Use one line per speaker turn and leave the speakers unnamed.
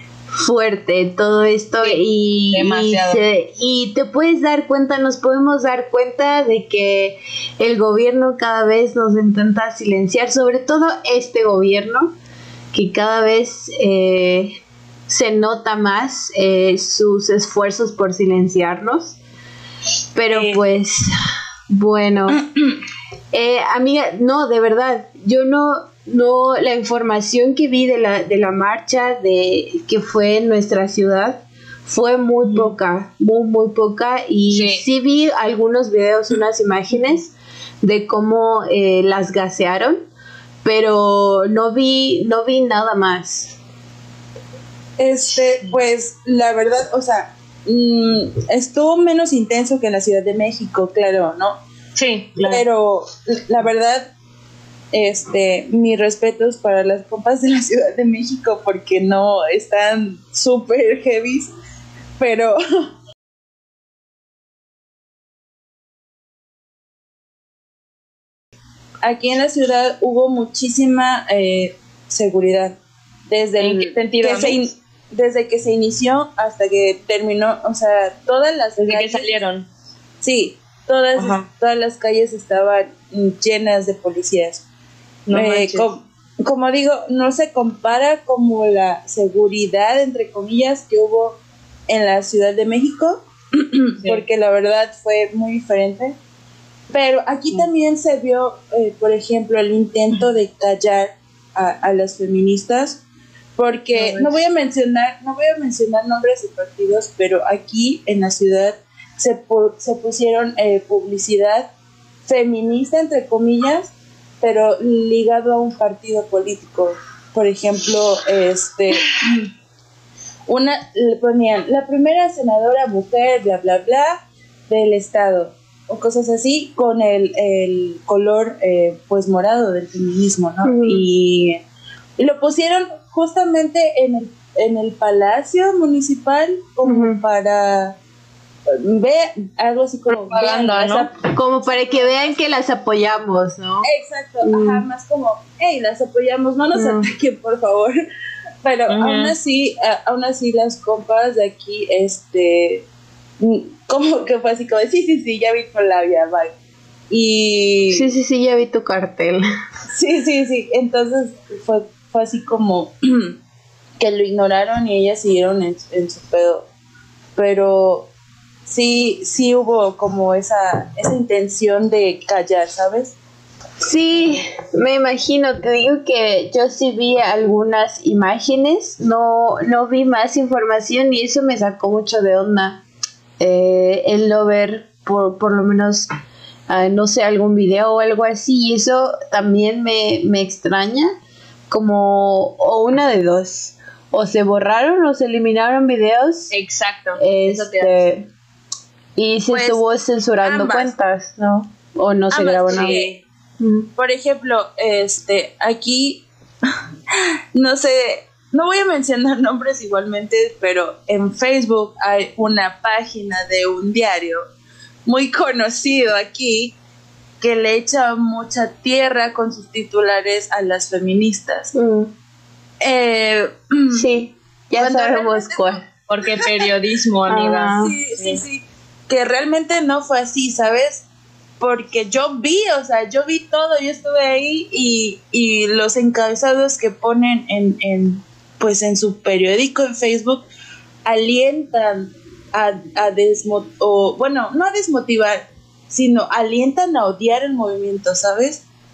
fuerte todo esto
Sí,
y, y,
demasiado.
se- y te puedes dar cuenta, nos podemos dar cuenta de que el gobierno cada vez nos intenta silenciar, sobre todo este gobierno, que cada vez eh, se nota más eh, sus esfuerzos por silenciarnos. Pero pues, bueno. Eh, amiga, no, de verdad, yo no, no, la información que vi de la, de la marcha de que fue en nuestra ciudad fue muy poca, muy, muy poca, y
Sí.
sí, vi algunos videos, unas imágenes de cómo eh, las gasearon, pero no vi, no vi nada más.
Este, pues la verdad, o sea, mm, estuvo menos intenso que en la Ciudad de México, claro, ¿no?
Sí, claro.
Pero la verdad, este, mis respetos para las compas de la Ciudad de México porque no están súper heavy, pero aquí en la ciudad hubo muchísima eh, seguridad desde
¿En
el
qué sentido,
que se in-
amigas?
Desde que se inició hasta que terminó, o sea, todas las
Desde que salieron.
Sí, todas,
Ajá.
todas las calles estaban llenas de policías.
No
Eh, com- como digo, no se compara como la seguridad, entre comillas, que hubo en la Ciudad de México,
Sí.
porque la verdad fue muy diferente. Pero aquí también se vio, eh, por ejemplo, el intento de callar a, a las feministas, porque
No
voy a mencionar, no voy a mencionar nombres de partidos, pero aquí en la ciudad se, pu- se pusieron eh, publicidad feminista, entre comillas, pero ligado a un partido político. Por ejemplo, este una le ponían la primera senadora mujer, bla bla bla, del estado, o cosas así, con el, el color eh, pues morado del feminismo, ¿no? Y lo pusieron justamente en el, en el palacio municipal como para ve algo así como
Como para que vean que las apoyamos, ¿no?
Exacto,
Mm.
ajá, más como, hey, las apoyamos, no nos
Mm.
ataquen, por favor. Pero aún así, a- aún así las compas de aquí, este, mm, como que fue así como, sí, sí, sí, ya vi tu labia, bye. Y
Sí, sí, sí, ya vi tu cartel.
sí, sí, sí, entonces fue, fue así como que lo ignoraron y ellas siguieron en, en su pedo. Pero sí, sí hubo como esa, esa intención de callar, ¿sabes?
Sí, me imagino, te digo que yo sí vi algunas imágenes, no, no vi más información y eso me sacó mucho de onda. Eh, el no ver por, por lo menos, ah, no sé, algún video o algo así, y eso también me, me extraña, como, o una de dos, o se borraron o se eliminaron videos.
Exacto.
Este, y se
Pues,
estuvo censurando
ambas.
cuentas, ¿no? O no se grabó
sí.
nada. Mm.
Por ejemplo, este, aquí, no sé, no voy a mencionar nombres igualmente, pero en Facebook hay una página de un diario muy conocido aquí que le echa mucha tierra con sus titulares a las feministas.
Mm,
Eh,
Sí, ya
Cuando
sabemos cuál.
Porque periodismo, amiga.
Ah.
sí, sí, sí, que realmente no fue así, ¿sabes? Porque yo vi, o sea, yo vi todo, yo estuve ahí y, y los encabezados que ponen en, en, pues en su periódico en Facebook alientan a, a desmo- o bueno, no a desmotivar, sino alientan a odiar el movimiento, ¿sabes?